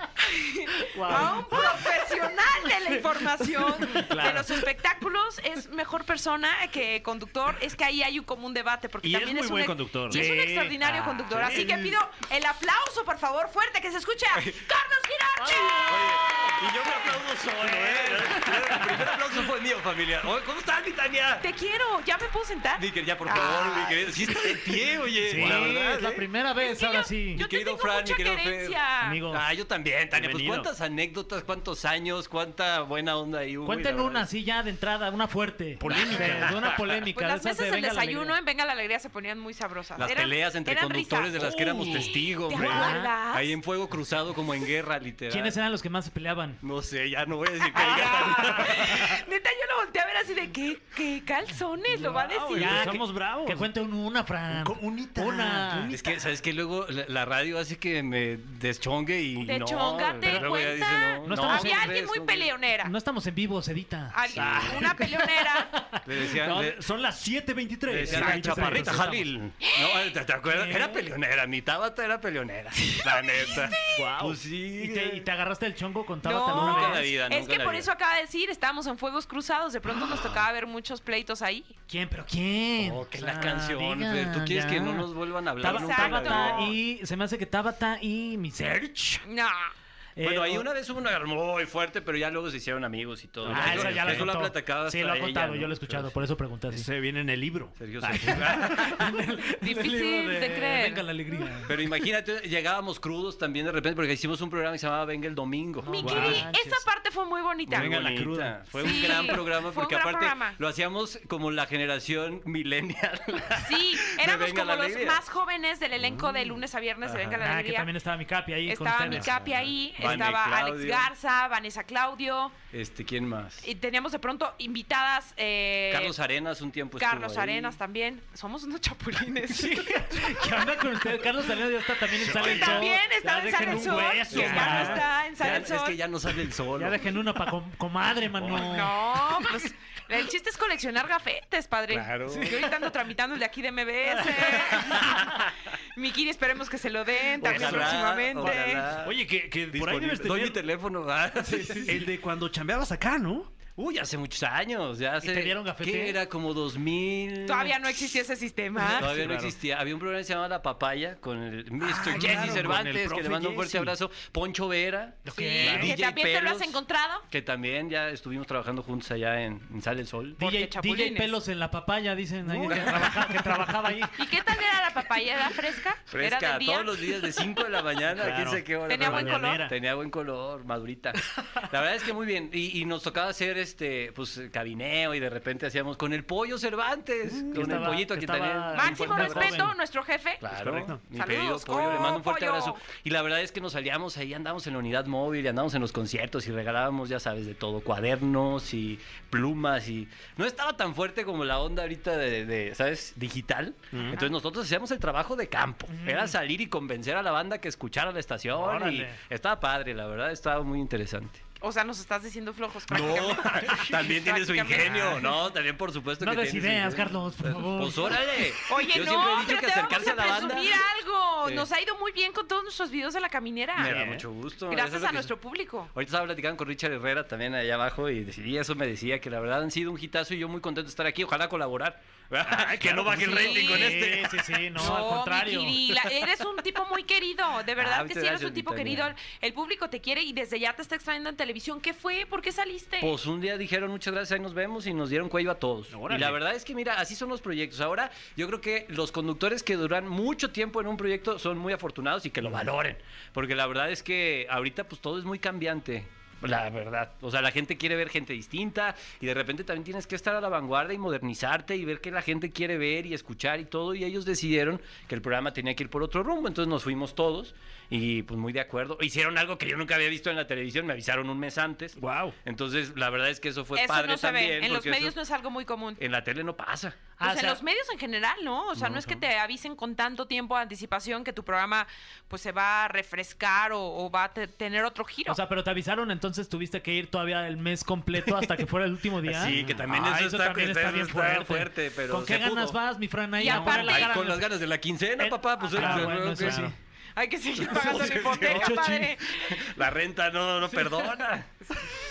a un profesional de la información de los espectáculos. Es mejor persona que conductor. Es que ahí hay un común debate porque Y es también muy un buen ex- conductor. Sí, es un Sí. extraordinario Ah, conductor. sí. Así que pido el aplauso, por favor, fuerte que se escuche. a Carlos Girardi. Oye, y yo me aplaudo solo, ¿eh? El primer aplauso fue mío, familia. Oye, ¿Cómo estás, mi Tania? Te quiero. ¿Ya me puedo sentar? Dicker, ya, por favor, mi querido. Sí está de pie, oye. Sí, la verdad, es la ¿eh? primera vez, Sí, ahora yo- sí. Yo te querido tengo Fran, mucha mi querido Fer. querencia. Amigo. Ah, yo también, Tania. Pues Bienvenido. cuántas anécdotas, cuántos años, cuánta buena onda ahí hubo. Cuenten la verdad. una así ya de entrada, una fuerte. Polémica. De, de una polémica. Pues de las esas de mesas del venga la desayuno ¿eh? alegría. en Venga la Alegría se ponían muy sabrosas. Las Eran- peleas entre eran conductores risas. de las que éramos Uh, testigos, ¿Te güey. acuerdas? Ahí en fuego cruzado, como en guerra, literal. ¿Quiénes eran los que más se peleaban? No sé, ya no voy a decir que Neta, yo lo volteé a ver así de qué, qué calzones lo va a decir. Ya, que- somos bravos. Que cuente un- una, Fran. Co- unita, Una. unita. Es que, ¿sabes qué? Luego la, la radio hace que me deschongue y Te no. chonga, te luego ya dice, cuenta. no, pues, No no, estamos ¿cómo Había en alguien crees? muy ¿Cómo crees? peleonera. No estamos en vivo, Edita. Alguien- Una peleonera. Le decían, No, le- son las 7.23. le decían Sí, la sí, chaparrita sí, Jalil. No, ¿te, te acuerdas? ¿Qué? Era peleonera, mi Tabata era peleonera. La neta. Guau. Pues sí. ¿Y te, y te agarraste el chongo con Tabata No, alguna nunca la vez? vi. vida, es nunca que la por vida. eso acaba de decir, estábamos en Fuegos Cruzados, de pronto nos tocaba ver muchos pleitos ahí. ¿Quién? ¿Pero quién? Oh, que la Ah, canción, digan, Fer, ¿tú quieres ya. que no nos vuelvan a hablar Taba- nunca en la Tabata vida? y... Se me hace que Tabata y mi eh, Search. No. Bueno, ahí una vez hubo una guerra muy fuerte, pero ya luego se hicieron amigos y todo. Ah, esa ya la Eso lo contó. ha platicado Sí, hasta lo ha ella, contado, ¿no? yo lo he escuchado, por eso pregunté así. Se viene en el libro. Sergio Sergio. Difícil de creer. Venga la alegría. Ah, Pero imagínate, llegábamos crudos también de repente, porque hicimos un programa que se llamaba Venga el Domingo. Mi Wow. querida, Manches. esa parte fue muy bonita. Muy Venga la bonita. cruda. Fue Sí, un gran programa fue un porque gran aparte programa. lo hacíamos como la generación millennial. Sí, Me éramos venga como la los alegría. Mm. más jóvenes del elenco de lunes a viernes de Venga la Ah, que Alegría. también estaba mi capi ahí Estaba con mi ustedes. capi ahí, Vane estaba Alex Claudio. Garza, Vanessa Claudio, Este, ¿quién más? y teníamos de pronto invitadas. eh, Carlos Arenas un tiempo estuvo Carlos ahí. Arenas también. Somos unos chapulines. ¿Qué onda con usted? Carlos Salinas ya está también en Sale el Sol. también está Ya en dejen Sale el un Sol, hueso, que ya no man. está en Sale Ya- el Sol. Es que ya no sale el sol. Ya dejen una para comadre, mano. No, pues el chiste es coleccionar gafetes, padre. Claro. Sí, Yo ahorita ando tramitando el de aquí de MBS. Mi Kiri, esperemos que se lo den también Ojalá, próximamente. ojalá. Oye, que, que por ahí Disponible. debes Doy mi tener teléfono. ah, sí, sí, sí. el de cuando chambeabas acá, ¿no? Uy, hace muchos años. Ya hace, te dieron gafete? ¿Qué era? Como 2000. Todavía no existía ese sistema. Todavía Sí, no claro. Ah, existía. Había un programa que se llamaba La Papaya con el Mr. Jesse claro, con el Cervantes, profe que le mando un fuerte Jesse. abrazo. Poncho Vera, Sí, Claro. que DJ también te lo has Pelos. encontrado. que también ya estuvimos trabajando juntos allá en, en Sale el Sol. Porque DJ, DJ chapulines. Pelos en la papaya, dicen ahí, que, trabaja- que trabajaba ahí. ¿Y qué tal era la papaya? ¿Era fresca? ¿Era Fresca, del día? todos los días de 5 de la mañana, Claro. quién sabe qué hora. ¿Tenía pero buen color? Mañanera. Tenía buen color, madurita. La verdad es que muy bien. Y, y nos tocaba hacer este, pues cabineo y de repente hacíamos con el pollo Cervantes, con estaba- el pollito Mm, que aquí estaba también. Máximo importante, respeto, joven. nuestro jefe. Claro, correcto. mi Saludos, querido pollo, le mando un fuerte Pollo. abrazo. Y la verdad es que nos salíamos ahí, andábamos en la unidad móvil, y andábamos en los conciertos y regalábamos, ya sabes, de todo, cuadernos y plumas y no estaba tan fuerte como la onda ahorita de, de, ¿sabes? Digital. Entonces nosotros hacíamos el trabajo de campo. Era salir y convencer a la banda que escuchara la estación Órale. y estaba padre, la verdad, estaba muy interesante. O sea, nos estás diciendo flojos No, prácticamente. también tiene su Prácticamente. ingenio, no, también por supuesto No que des tiene su ideas, ingenio. Carlos, por favor. Pues órale. Oye, Yo no, siempre he dicho pero que te acercarse a vamos la a banda. presumir algo. Sí. Nos ha ido muy bien con todos nuestros videos de la caminera. Me da Sí, ¿eh? mucho gusto. Ah, eso es Gracias lo a que- nuestro público. Ahorita estaba platicando con Richard Herrera también allá abajo y decidí eso me decía que la verdad han sido un hitazo y yo muy contento de estar aquí. Ojalá colaborar. que no baje el sí. rating con este. Sí, sí, sí, no, al mi contrario. Kirila, eres un tipo muy querido, de verdad Ah, que muchas sí eres gracias, un tipo Vitania. querido. El, el público te quiere y desde ya te está extrañando en televisión. ¿Qué fue? ¿Por qué saliste? Pues un día dijeron muchas gracias, ahí nos vemos y nos dieron cuello a todos. Órale. Y la verdad es que mira, así son los proyectos. Ahora yo creo que los conductores que duran mucho tiempo en un proyecto son muy afortunados y que lo valoren. Porque la verdad es que ahorita pues todo es muy cambiante. La verdad. O sea, la gente quiere ver gente distinta y de repente también tienes que estar a la vanguardia y modernizarte y ver qué la gente quiere ver y escuchar y todo. Y ellos decidieron que el programa tenía que ir por otro rumbo. Entonces nos fuimos todos y pues muy de acuerdo. Hicieron algo que yo nunca había visto en la televisión. Me avisaron un mes antes. Wow. Entonces, la verdad es que eso fue eso padre no se pues, también. ve. En los porque eso- Eh, medios no es algo muy común. En la tele no pasa. Ah, Pues o sea, en los medios en general, ¿no? O sea, no, es que te avisen con tanto tiempo de anticipación que tu programa pues se va a refrescar o, o va a te- tener otro giro. O sea, pero te avisaron, entonces tuviste que ir todavía el mes completo hasta que fuera el último día. Ah, Sí, que también eso está- está- está fuerte, pero ¿Con qué se pudo. ganas vas, mi Fran? Ahí Y a poner aparte- la cara Ay, con en- las ganas de la quincena, Eh, papá, pues ah, eh, bueno, creo que eso sí. sí. Hay que seguir pagando la hipoteca, Ocho, padre. La renta no, no perdona.